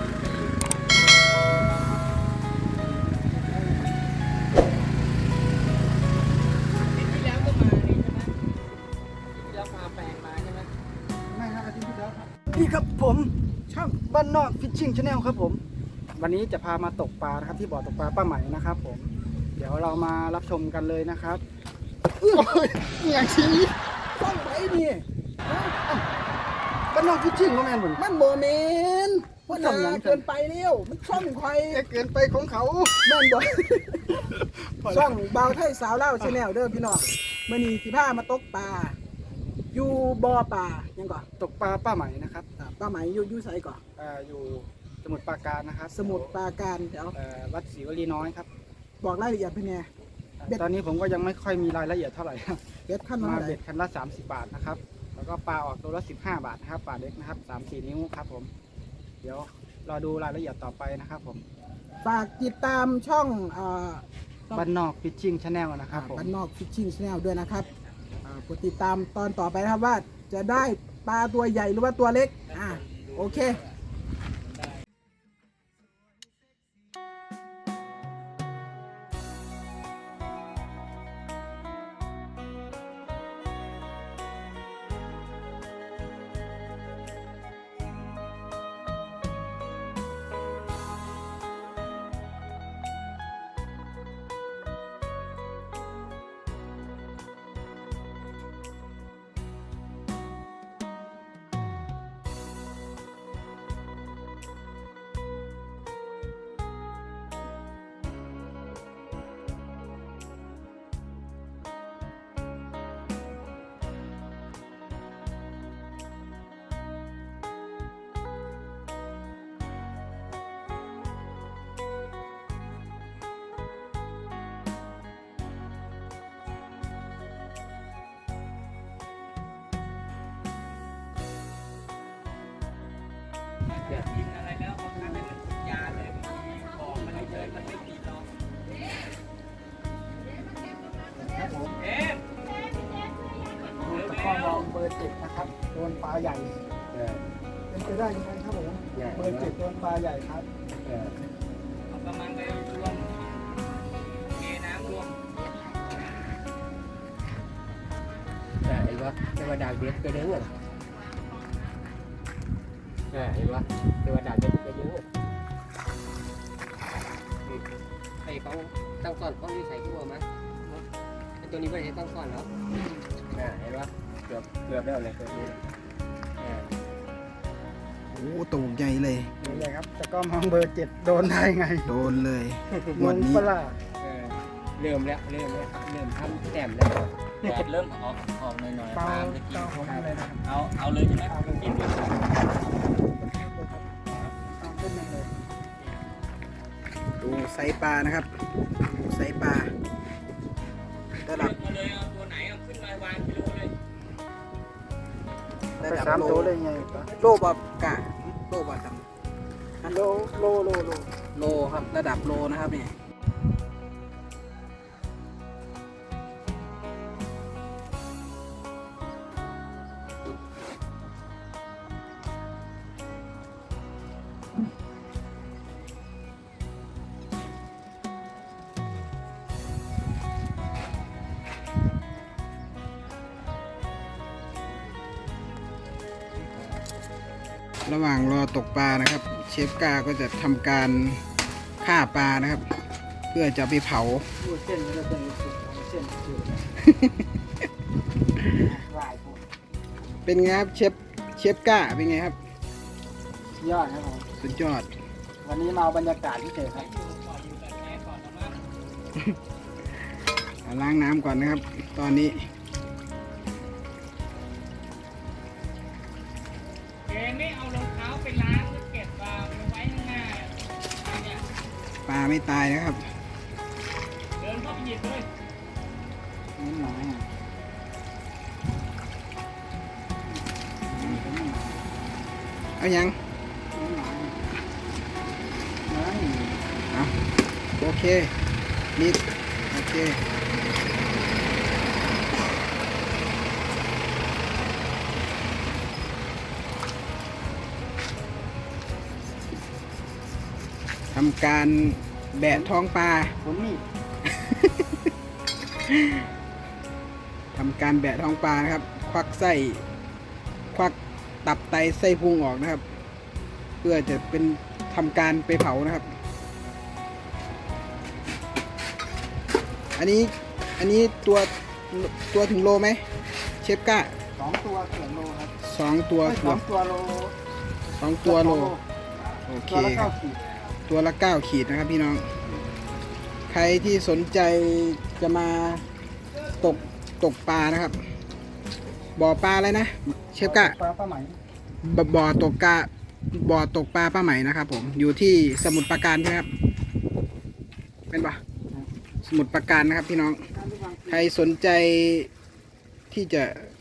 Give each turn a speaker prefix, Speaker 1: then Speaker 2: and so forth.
Speaker 1: บ้านนอกฟิชชิ่งชาแนลครับผม วันนี้จะพามาตกปลานะครับที่บ่อตกปลาป้าใหม่นะครับผม เดี๋ยวเรามารับชมกันเลยนะครับเอ้ยอย่างชี้ต้องไปนี่บ้านนอกฟิชชิ่งก็แมนผม
Speaker 2: มันโมเมนต์ว่า
Speaker 1: มัน
Speaker 2: นา
Speaker 1: ทำหยัง
Speaker 2: เกินไปเร็วมันช่องใคร
Speaker 1: เกินไปของเขา
Speaker 2: แม่นบ่ช่องเบาไทยสาวเล่าชาแนลเด้อพี่น้องมื่อนี้สิพามาตกปลา อยู่บ่อปลายังก่อน
Speaker 1: ตกปลาป้าใหม่นะครับ
Speaker 2: อ่าป้าไหมอยู่อยู่ไสก่อน
Speaker 1: เอ่ออยู่สมุทรปราการนะครับ
Speaker 2: สมุทรปราการแถว
Speaker 1: เอ่อวัดศรีวลีน้อยครับ
Speaker 2: บอกรายละเอียดเพิ่นแหน่เบ็ด
Speaker 1: ตอนนี้ผมก็ยังไม่ค่อยมีรายละเอียดเท่าไหร่ครับ
Speaker 2: เบ็ดขั้นมา
Speaker 1: มา
Speaker 2: เท่าไหร่
Speaker 1: เบ็ดคันละ 30 บาทนะครับ แล้วก็ปลาออกตัวละ 15 บาทนะครับปลาเล็กนะครับ3-4 นิ้วครับผมเดี๋ยวรอดูรายละเอียดต่อไปนะครับผม
Speaker 2: ฝากติดตามช่องอ่า
Speaker 1: บ้านนอกฟิชชิ่งชาแนลนะครับผม
Speaker 2: บ้านนอกฟิชชิ่งชาแนลด้วยนะครับอ่า กดติดตามตอนต่อไปนะครับว่าจะได้ปลาตัวใหญ่หรือว่าตัวเล็ก อ่าโอเค
Speaker 3: กินอะไรแล้วบางครั้งมันกินยาเลยบางทีบอกมันเฉยมันไม่กินหรอก
Speaker 1: ครับผม
Speaker 3: เอ๊ะ
Speaker 1: ตะกร้อมองเบอร์เจ็ดนะครับโดนปลาใหญ่เป็นไปได้ยังไงครับผมเบอร์เจ็ดโดนปลาใหญ่ครับ
Speaker 3: เอากำลังไปรวมเทน้ำรวม
Speaker 4: à ấy quá nhưng mà đào biết cái đứng rồi à ấy quá nhưng mà đào biết cái đứng rồi ไอ้เขาตั้งก่อนเขาดีใส่ที่หัวมั้ยไอ้ตัวนี้ไม่ได้ตั้งก่อนเนาะอ่าเห็นปะเกือบเกือบแล้วเลยตัวนี้อ่า
Speaker 2: โอ้ตัวใหญ่เลย
Speaker 1: นี่เลยครับตะกร้อมองเบอร์เจ็ดโดนได้ไง
Speaker 2: โดนเลย
Speaker 1: ง
Speaker 2: วัน
Speaker 1: ง
Speaker 2: นี้
Speaker 1: ปะล่ะ
Speaker 4: เออเริ่มแล้วเริ่มแล้วเริ่มทำแต้มแล้ว
Speaker 3: แดดเริ่มออกออกหน่อยๆ
Speaker 1: เปล่า
Speaker 3: ปลาจะกิ
Speaker 1: เปล่านผมอะไรนะครับ
Speaker 3: เอาเอาเลยใช่ไหมกินเดู
Speaker 2: ไซส์ปลานะครับดูไซส์ปลาระดับ
Speaker 3: เอาเลยเอาตัวไหนเอาขึ้นมาวางกิโลเลย
Speaker 2: ระ
Speaker 1: ไป
Speaker 2: ดับ
Speaker 1: สาม
Speaker 2: โล
Speaker 1: ตัวเลยไงปะ
Speaker 2: โลบกะโลบะท
Speaker 1: โลโลโลโลำ
Speaker 2: โลครับระดับโลนะครับเนี่ย ระหว่างรอตกปลานะครับ เชฟกาก็จะทำการฆ่าปลานะครับ เพื่อจะเอาไปเผา
Speaker 1: ดูเส้นก็เป็นสุดเส้นจืดลายผม
Speaker 2: เป็นไงครับเชฟเชฟก้าเป็นไงครับ
Speaker 1: ยอดครับผม
Speaker 2: สุดยอด
Speaker 1: วันนี้มาเอาบรรยากาศที่เจอครับ
Speaker 3: ก่อนอยู่แบบแม่ก่อนนะมั้ง
Speaker 2: อะล้างน้ำก่อนนะครับ ตอนนี้
Speaker 3: ไม่
Speaker 2: ตายนะครับ
Speaker 3: เดินเข้าไปหยิบเลย
Speaker 1: นี่หน่อยอะ
Speaker 2: เอายัง
Speaker 1: นี่หน่อยอะ
Speaker 2: โอเคนิดโอเคทำการ แบะท้องปลา
Speaker 1: ผมมีด
Speaker 2: ทำการแบะท้องปลานะครับ ควักไส้ ควักตับไตไส้พุงออกนะครับเพื่อพื่อจะเป็นทำการไปเผานะครับ อันนี้อันนี้ตัวตัวถึงโลไหมเชฟก้า
Speaker 1: สองตัวเกือบโลครับ
Speaker 2: สองตัว
Speaker 1: ไม่ส
Speaker 2: เกื
Speaker 1: อ
Speaker 2: องบ
Speaker 1: ตัวโล
Speaker 2: สองตัวโลโอเค
Speaker 1: ตัวละ
Speaker 2: ครั
Speaker 1: เก้า
Speaker 2: บ
Speaker 1: ขีด
Speaker 2: ตัวละ 9 ขีดนะครับพี่น้อง ใครที่สนใจจะมาตกตกปลานะครับ บ่อปลาอะไรนะ เชฟกะ
Speaker 1: ปลาปลาไหม
Speaker 2: บบ่อตกกาบ่อตกปลาป้าไหมนะครับผมอยู่ที่สมุทรปราการใช่ไหมครับเป็นปะสมุทรปราการนะครับพี่น้อง ใครสนใจที่จะ